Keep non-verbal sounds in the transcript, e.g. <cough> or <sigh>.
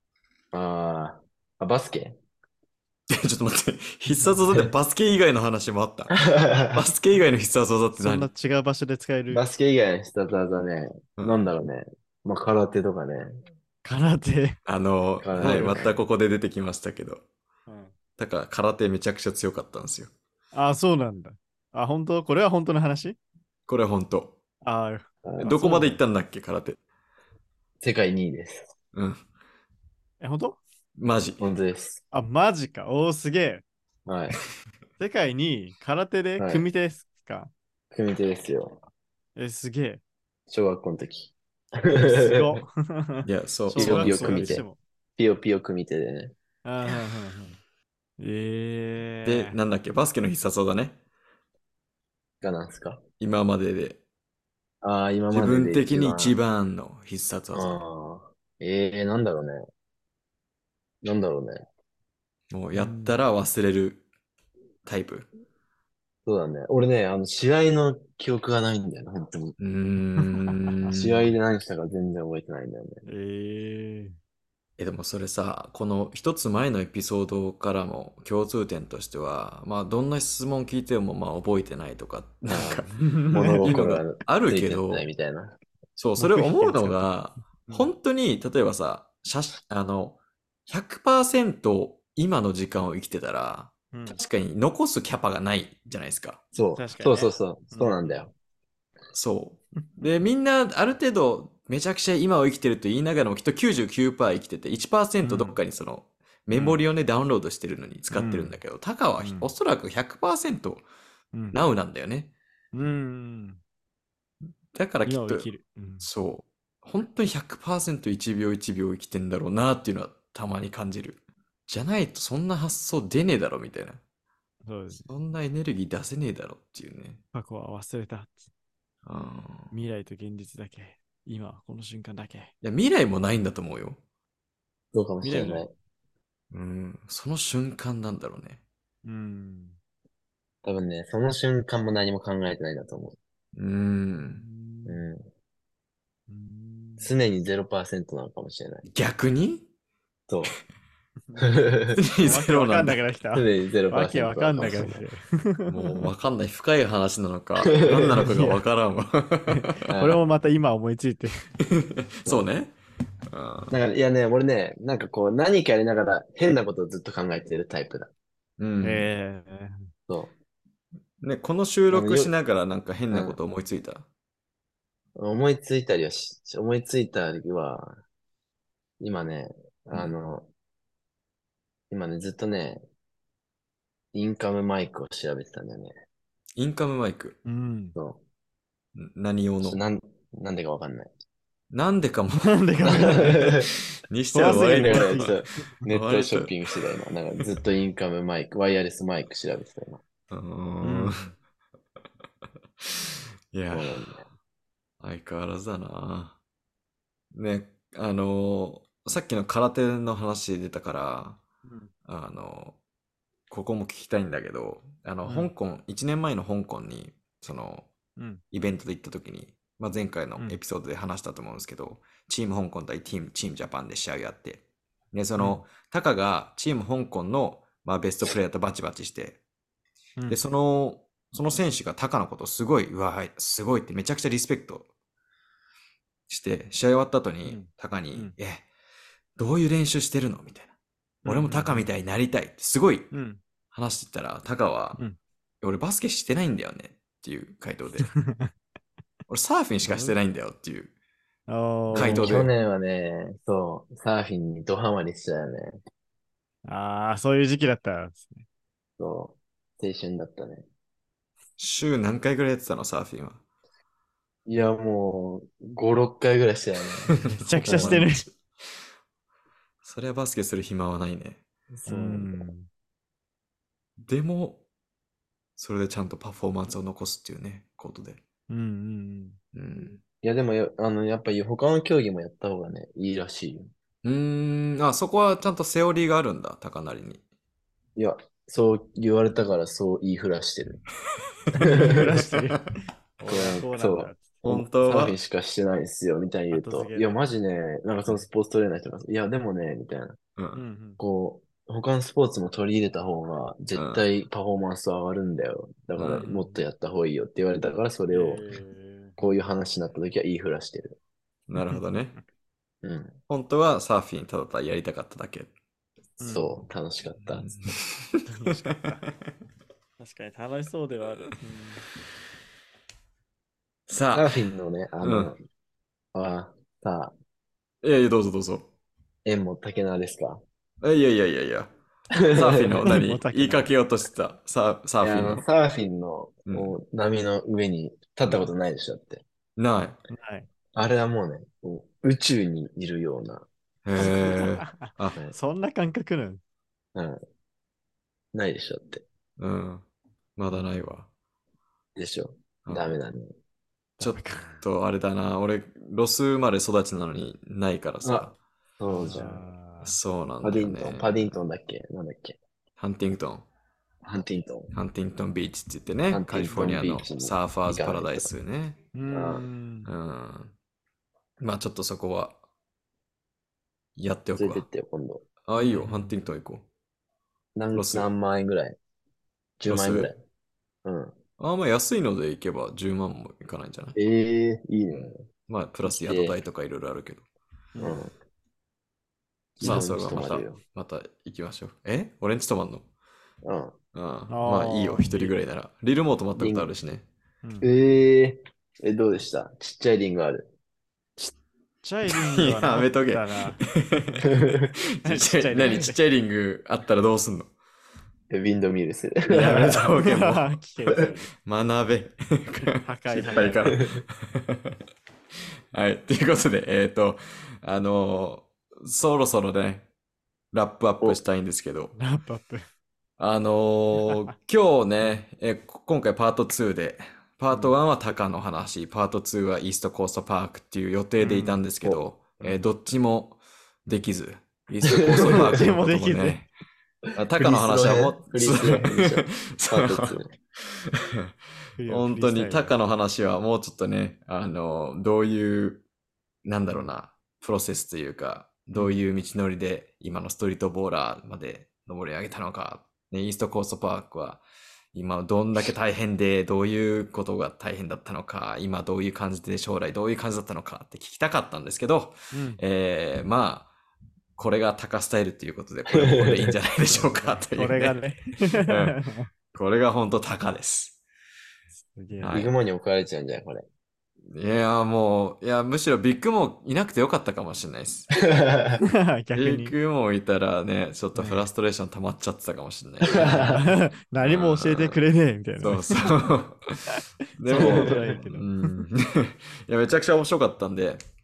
あーあ、バスケちょっと待って、必殺技ってバスケ以外の話も <laughs> あった。バスケ以外の必殺技って <laughs> そんな何違う場所で使えるバスケ以外の必殺技ね、うんなんだろうね。まあ、空手とかね。空手。あの、はいはい、またここで出てきましたけど。うんだから空手めちゃくちゃ強かったんですよ。あ、そうなんだ。あ、本当これは本当の話これ本当。あーあえーどこまで行ったんだっけ、空手。世界2位です。うん。え、本当マジ。本当です。あ、マジか。おー、すげえ。はい。世界に空手ではい組手ですか。組手ですよ。え、すげ <laughs> え。小学校の時。すごっ。いや、そう。いい小よいい学よ生に組手しても。ピヨピヨ組手でね。あーはいはいはいええで、なんだっけ、バスケの必殺技ね。がなんすか。今までで。ああ、今まで自で分的に一番の必殺技。ああ。ええー、なんだろうね。なんだろうね。もうやったら忘れるタイプ。そうだね。俺ね、あの、試合の記憶がないんだよね、本当に。うーん。 <laughs> 試合で何したか全然覚えてないんだよね。ええ、でもそれさ、この一つ前のエピソードからも共通点としては、まあどんな質問聞いてもまあ覚えてないとか、なんか、物 <laughs> いうの心ががあるついけてどな、いみたいな。そう、それを思うのが、うん本当に、例えばさ、写真あの、100%今の時間を生きてたら、ーうん確かに残すキャパがないじゃないですか。そう、確かにそうそねうそう、うんそうなんだよ。そう。で、みんなある程度、めちゃくちゃ今を生きてると言いながらも、きっと99%生きてて、1%どっかにその、メモリをね、ダウンロードしてるのに使ってるんだけど、タカはうんおそらく100%うんナウなんだよね。うん。だからきっ今を生と、きる。うんそう。本当に 100%1 秒1秒生きてんだろうなっていうのはたまに感じる。じゃないとそんな発想出ねえだろみたいな。そうです。そんなエネルギー出せねえだろっていうね。過去は忘れた。うん。い未来と現実だけ。今はこの瞬間だけ。や、未来もないんだと思うよ。そうかもしれ見れなるい。うん。その瞬間なんだろうね。うん。多分ね、その瞬間も何も考えてないんだと思う。うんう。んうん。うん常に0%なのかもしれない。逆に <laughs> そう。ゼロわなかんんだなくなってきた常。に0%。わけわかんなくなっいてきた。もうわかんない。深い話なのか、何なのかがわからん <laughs> わ。これもまた今思いついて。そうね。うんだから、いやね、俺ね、なんかこう、何かやりながら変なことをずっと考えてるタイプだ。うん。ええそね、この収録しながらなんか変なこと思いついた。う。思いついたりはし、思いついたりは、今ね、あの、今ね、ずっとね、インカムマイクを調べてたんだよね。インカムマイク。うん。そん何用う。ちょっのとなん、なんでかわか <laughs> んない。なんでか <laughs> も。なんでかわかんないにしては怖なすん割ぎでとるかねちよょっとネット割でとショッピングしてた今。なんかずっとインカムマイク、ワイヤレスマイク調べてた今。うーん。そいうやな、んだよ相変わらずだな。ね、あのーさっきの空手の話出たから、うんあのーここも聞きたいんだけど、あの、うん香港、1年前の香港に、その、うん。イベントで行った時に、まあ、前回のエピソードで話したと思うんですけど、チーム香港対チームチームジャパンで試合をやって、で、その、タカがチーム香港の、まあ、ベストプレイヤーとバチバチして、うんで、その、その選手がタカのことをすごい、うわ、はいすごいってめちゃくちゃリスペクトして、試合終わった後うにん、タカに、うんえ、どういう練習してるのみたいな。俺もタカみたいになりたいってすごいうん。話してたら、タカは、うん俺バスケしてないんだよねっていう回 <laughs> 答で、俺サーフィンしかしてないんだよっていう。おー回答で去年はね、そう、サーフィンにドハマりしたよね。ああ、そういう時期だったんですね。そう、青春だったね。週何回ぐらいやってたの、サーフィン <laughs> は。いや、もう、5、6回ぐらい <laughs> したよね。めちゃくちゃしてる。 <laughs> そりゃバスケする暇はないね。そううなんだん。でも、それでちゃんとパフォーマンスを残すっていうね、ことで。うんううんん。いや、でもよ、あの、やっぱり他の競技もやった方がね、いいらしいよ。うーん、あ、そこはちゃんとセオリーがあるんだ、高なりに。いや、そう言われたからそう言いふらしてる。うん。ふらしてる。う俺はこうそうなんだ。本当サーはフィンしかしてないですよ、みたいに言う後と。付けいでや、マジね、なんかそのスポーツトレーナーとか、いや、でもね、みたいな。 <laughs> ううんん。うん。こう、他のスポーツも取り入れた方が、絶対パフォーマンスは上がるんだよ。だから、うんもっとやった方がいいよって言われたから、それを、へこういう話になった時は言いふらしてる。なるほどね。うん。本当はサーフィンただただやりたかっただけ。うんそう、楽しかった。ー楽しかった確かに楽しそうではある。うんサー <laughs> さあ、フィンのね、あうの、あ、さあ、いやいや、どうぞどうぞ。縁も竹縄ですかいやいやいやいや。サーフィン <laughs> のも何う竹の言いかけようとしてた。サーサーいフやィあンのの。サーフィンのうんもう波の上に立ったことないでしょだって。ない。はい。あれはもうね、もう宇宙にいるような、へえ。あ、そんな感覚なんうん、ないでしょだって。うん。まだないわ。でしょうんダメだね。ちょっとあれだな。俺、ロス生まれ育ちなのにないからさ。そうじゃん。あーそうなんパだディよンねトン、。パディントンだっけなんだっけハンティングトン。ハンティントン。ハンティントンビーチって言ってハね、ンテカィリンフォトンルビニアのーチにサーファーズパラダイスね。うーんう。ん。まあちょっとそこは、やっておく連れてわっ。てよ、今度。あ、いいよ、ハンティングトン行こ何ロス何万円ぐらい ?10 万円ぐらい。うん。う。あ、まあ安いので行けば10万もいかないんじゃないええいいね。まあプラス宿代とかいろいろあるけど。うん。まあそれは自分まに泊たまるよ、また行きましょう。え俺んち泊まんのうん。うん。ーまあいいよ、一人ぐらいなら。リルも泊まったことあるしね。うんちっえええ、どうでしたちっちゃいリングある。ちゃいリングはなやめとけだなちっ <laughs> ちゃい、何ちっちゃいリングあったらどうすんのウィンドミルする。やめた方がいいもう <laughs> 危険だよね学 <laughs> べ。破壊失敗から。 <laughs> はい。ということで、えっ、と、あのーそろそろね、ラップアップしたいんですけど、ラップアップ。あ <laughs> のー今日ね、えーこ今回パート2で、パート1はタカの話、パート2はイーストコーストパークっていう予定でいたんですけど、うんおえーどっちもで <laughs> きず、イーストコーストパークのことどっちもでね、あタカの話はもっフリースローねフリースローパートそう2。 <laughs> 本当にタ高カの話はもうちょっとね、あの、どういう、なんだろうな、プロセスというか、どういう道のりで今のストリートボーラーまで登り上げたのか、ね、イーストコーストパークは今どんだけ大変で、どういうことが大変だったのか、今どういう感じで将来どういう感じだったのかって聞きたかったんですけど、うんえー、まあ、これがタカスタイルということで、これもこれでいいんじゃないでしょうか、という、 <laughs> これが。ね。んこれが本当タカです。すげえ。はいビグモに怒られちゃうんじゃないこれ。いやー、もう、いや、むしろビッグモーいなくてよかったかもしれないです。 <laughs> 逆ビにッ。グモーいたらね、ちょっとフラストレーション溜まっちゃってたかもしれない。何も教えてくれねえみたいな。そうそう。でも、そうんなことないけどん。いや、めちゃくちゃ面白かったんで、